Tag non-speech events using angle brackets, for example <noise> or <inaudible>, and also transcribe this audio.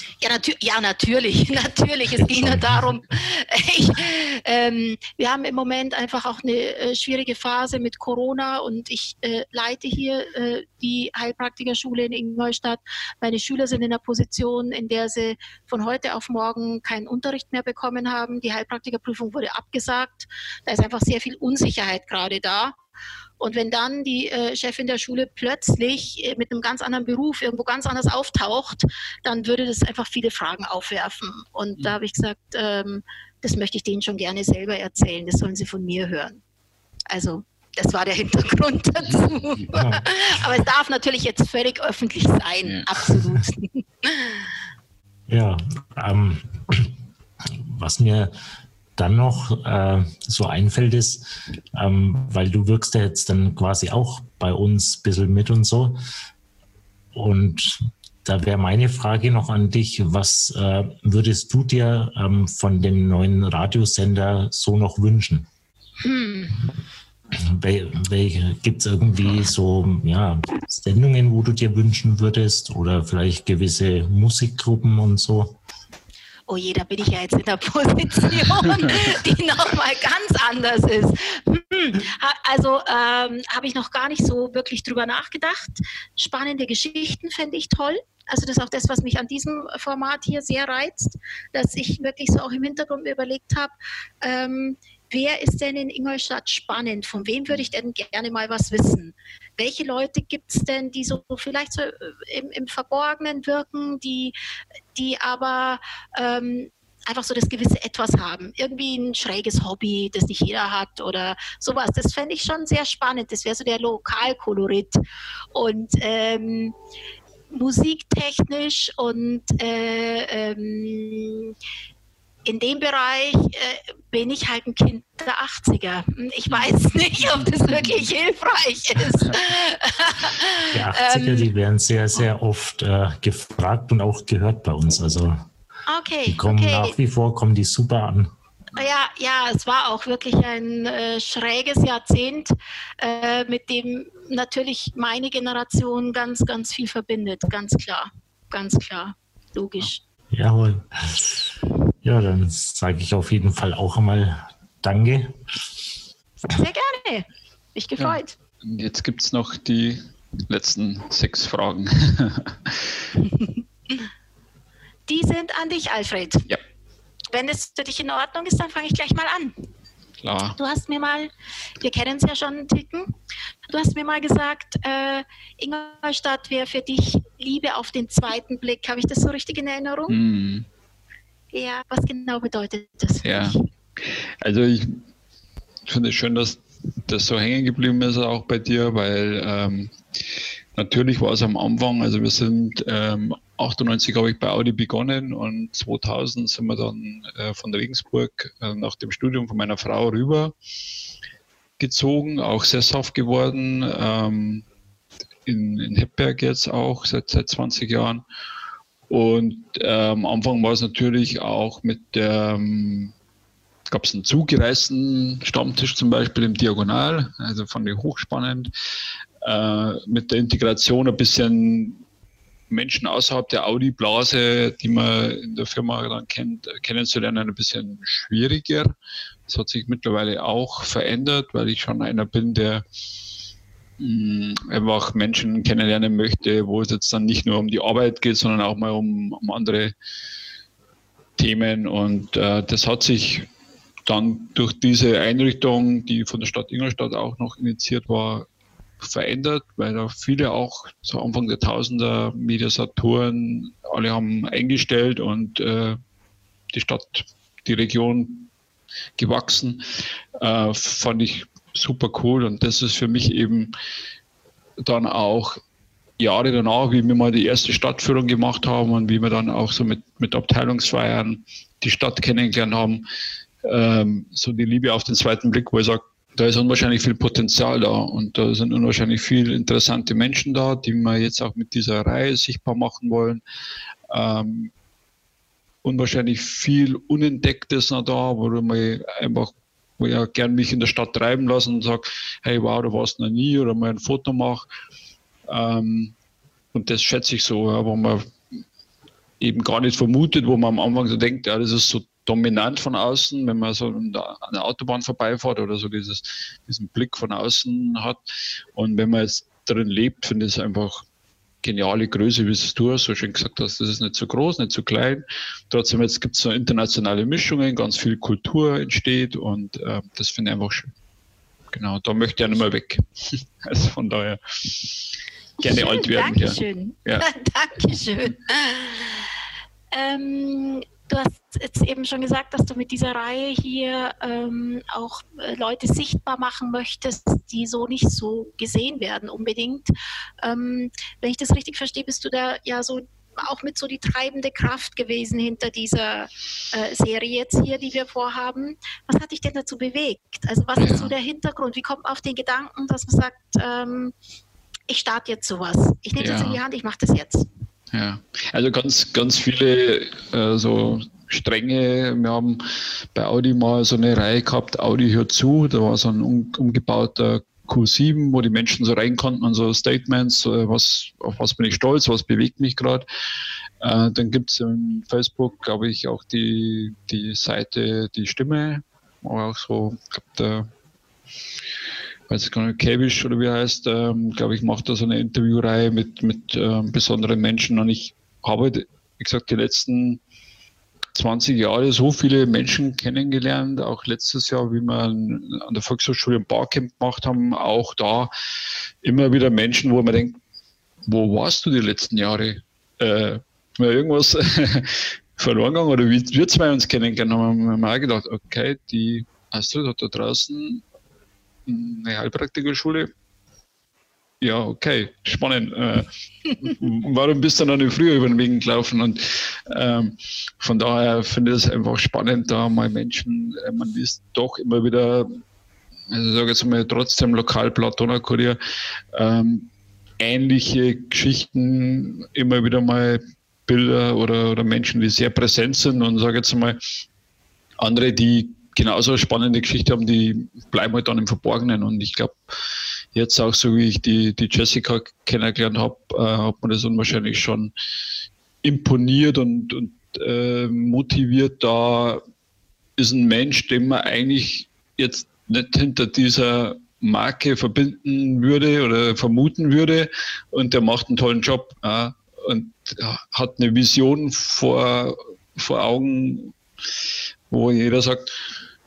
Ja, natür ja natürlich, <laughs> natürlich. Es ging nur darum, <laughs> ich, ähm, wir haben im Moment einfach auch eine äh, schwierige Phase mit Corona und ich äh, leite hier äh, die Heilpraktikerschule in Ingolstadt. Meine Schüler sind in einer Position, in der sie von heute auf morgen keinen Unterricht mehr bekommen haben. Die Heilpraktikerprüfung wurde abgesagt. Da ist einfach sehr viel Unsicherheit gerade da. Und wenn dann die äh, Chefin der Schule plötzlich äh, mit einem ganz anderen Beruf irgendwo ganz anders auftaucht, dann würde das einfach viele Fragen aufwerfen. Und mhm. da habe ich gesagt, ähm, das möchte ich denen schon gerne selber erzählen. Das sollen sie von mir hören. Also das war der <laughs> Hintergrund dazu. Ja. <laughs> Aber es darf natürlich jetzt völlig öffentlich sein, ja. absolut. <laughs> Ja, ähm, was mir dann noch äh, so einfällt, ist, ähm, weil du wirkst ja jetzt dann quasi auch bei uns ein bisschen mit und so. Und da wäre meine Frage noch an dich, was äh, würdest du dir ähm, von dem neuen Radiosender so noch wünschen? Hm. Gibt es irgendwie so ja, Sendungen, wo du dir wünschen würdest oder vielleicht gewisse Musikgruppen und so? Oh je, da bin ich ja jetzt in der <laughs> Position, die nochmal ganz anders ist. Hm, also ähm, habe ich noch gar nicht so wirklich drüber nachgedacht. Spannende Geschichten fände ich toll. Also das ist auch das, was mich an diesem Format hier sehr reizt, dass ich wirklich so auch im Hintergrund mir überlegt habe, ähm, wer ist denn in Ingolstadt spannend? Von wem würde ich denn gerne mal was wissen? Welche Leute gibt es denn, die so vielleicht so äh, im, im Verborgenen wirken, die, die aber ähm, einfach so das gewisse Etwas haben. Irgendwie ein schräges Hobby, das nicht jeder hat oder sowas. Das fände ich schon sehr spannend. Das wäre so der Lokalkolorit. Und ähm, musiktechnisch und äh, ähm, in dem Bereich äh, bin ich halt ein Kind der 80er. Ich weiß <laughs> nicht, ob das wirklich hilfreich ist. Die <laughs> 80er, ähm, die werden sehr, sehr oft äh, gefragt und auch gehört bei uns. Also okay, die kommen okay. nach wie vor, kommen die super an. Ja, ja, es war auch wirklich ein äh, schräges Jahrzehnt, äh, mit dem natürlich meine Generation ganz, ganz viel verbindet. Ganz klar, ganz klar, logisch. Jawohl. Ja, dann sage ich auf jeden Fall auch einmal Danke. Sehr gerne. Mich gefreut. Ja. Jetzt gibt es noch die letzten sechs Fragen. <laughs> die sind an dich, Alfred. Ja. Wenn es für dich in Ordnung ist, dann fange ich gleich mal an. Klar. Du hast mir mal, wir kennen es ja schon einen Ticken, du hast mir mal gesagt, äh, Ingolstadt wäre für dich Liebe auf den zweiten Blick. Habe ich das so richtig in Erinnerung? Hm. Ja, was genau bedeutet das? Ja, also ich finde es schön, dass das so hängen geblieben ist auch bei dir, weil ähm, natürlich war es am Anfang, also wir sind ähm, 98 habe ich bei Audi begonnen und 2000 sind wir dann äh, von Regensburg äh, nach dem Studium von meiner Frau rüber gezogen, auch sesshaft geworden, ähm, in, in Heppberg jetzt auch seit, seit 20 Jahren. Und äh, am Anfang war es natürlich auch mit der, ähm, gab es einen zugereisten Stammtisch zum Beispiel im Diagonal, also fand ich hochspannend. Äh, mit der Integration ein bisschen Menschen außerhalb der Audi-Blase, die man in der Firma dann kennt, kennenzulernen, ein bisschen schwieriger. Das hat sich mittlerweile auch verändert, weil ich schon einer bin, der einfach Menschen kennenlernen möchte, wo es jetzt dann nicht nur um die Arbeit geht, sondern auch mal um, um andere Themen. Und äh, das hat sich dann durch diese Einrichtung, die von der Stadt Ingolstadt auch noch initiiert war, verändert, weil da viele auch so Anfang der Tausender Mediasaturen alle haben eingestellt und äh, die Stadt, die Region gewachsen. Äh, fand ich super cool und das ist für mich eben dann auch Jahre danach, wie wir mal die erste Stadtführung gemacht haben und wie wir dann auch so mit, mit Abteilungsfeiern die Stadt kennengelernt haben, ähm, so die Liebe auf den zweiten Blick, wo ich sage, da ist unwahrscheinlich viel Potenzial da und da sind unwahrscheinlich viele interessante Menschen da, die wir jetzt auch mit dieser Reihe sichtbar machen wollen. Ähm, unwahrscheinlich viel Unentdecktes noch da, wo man einfach wo ich auch gern mich in der Stadt treiben lassen und sage, hey wow, du warst noch nie oder mal ein Foto mache. Ähm, und das schätze ich so, ja, wo man eben gar nicht vermutet, wo man am Anfang so denkt, ja, das ist so dominant von außen, wenn man so an der Autobahn vorbeifährt oder so dieses, diesen Blick von außen hat. Und wenn man jetzt drin lebt, finde ich es einfach geniale Größe, wie es du so schön gesagt hast. Das ist nicht so groß, nicht so klein. Trotzdem jetzt gibt es so internationale Mischungen, ganz viel Kultur entsteht und äh, das finde ich einfach schön. Genau, da möchte ich ja nicht mehr weg. <laughs> also von daher gerne schön, alt werden. Dankeschön. Ja. <laughs> Dankeschön. Ähm, Du hast jetzt eben schon gesagt, dass du mit dieser Reihe hier ähm, auch äh, Leute sichtbar machen möchtest, die so nicht so gesehen werden unbedingt. Ähm, wenn ich das richtig verstehe, bist du da ja so auch mit so die treibende Kraft gewesen hinter dieser äh, Serie jetzt hier, die wir vorhaben. Was hat dich denn dazu bewegt? Also was ist so der Hintergrund? Wie kommt man auf den Gedanken, dass man sagt, ähm, ich starte jetzt sowas, ich nehme ja. das in die Hand, ich mache das jetzt? Ja, also ganz, ganz viele äh, so Stränge. Wir haben bei Audi mal so eine Reihe gehabt, Audi hört zu, da war so ein um, umgebauter Q7, wo die Menschen so rein konnten und so Statements, was, auf was bin ich stolz, was bewegt mich gerade. Äh, dann gibt es im Facebook, glaube ich, auch die, die Seite Die Stimme, wo auch so, ich glaube, der weiß gar nicht, Käbisch oder wie er heißt, ähm, glaube ich, macht da so eine Interviewreihe mit, mit ähm, besonderen Menschen. Und ich habe, wie gesagt, die letzten 20 Jahre so viele Menschen kennengelernt, auch letztes Jahr, wie wir an der Volkshochschule ein Barcamp gemacht haben, auch da immer wieder Menschen, wo man denkt, wo warst du die letzten Jahre? Äh, mal irgendwas <laughs> verloren gegangen oder wie wir zwei uns kennengelernt haben, haben wir auch gedacht, okay, die Astrid hat da draußen eine Heilpraktikerschule. Ja, okay, spannend. Äh, <laughs> warum bist du noch nicht früher über den Weg gelaufen? Und ähm, von daher finde ich es einfach spannend, da mal Menschen, äh, man liest doch immer wieder, also sage jetzt mal trotzdem lokal Platoner Kurier, ähm, ähnliche Geschichten, immer wieder mal Bilder oder, oder Menschen, die sehr präsent sind und sage jetzt mal andere, die genauso eine spannende Geschichte haben, die bleiben halt dann im Verborgenen. Und ich glaube, jetzt auch so wie ich die, die Jessica kennengelernt habe, äh, hat man das unwahrscheinlich schon imponiert und, und äh, motiviert. Da ist ein Mensch, den man eigentlich jetzt nicht hinter dieser Marke verbinden würde oder vermuten würde und der macht einen tollen Job äh, und hat eine Vision vor, vor Augen, wo jeder sagt,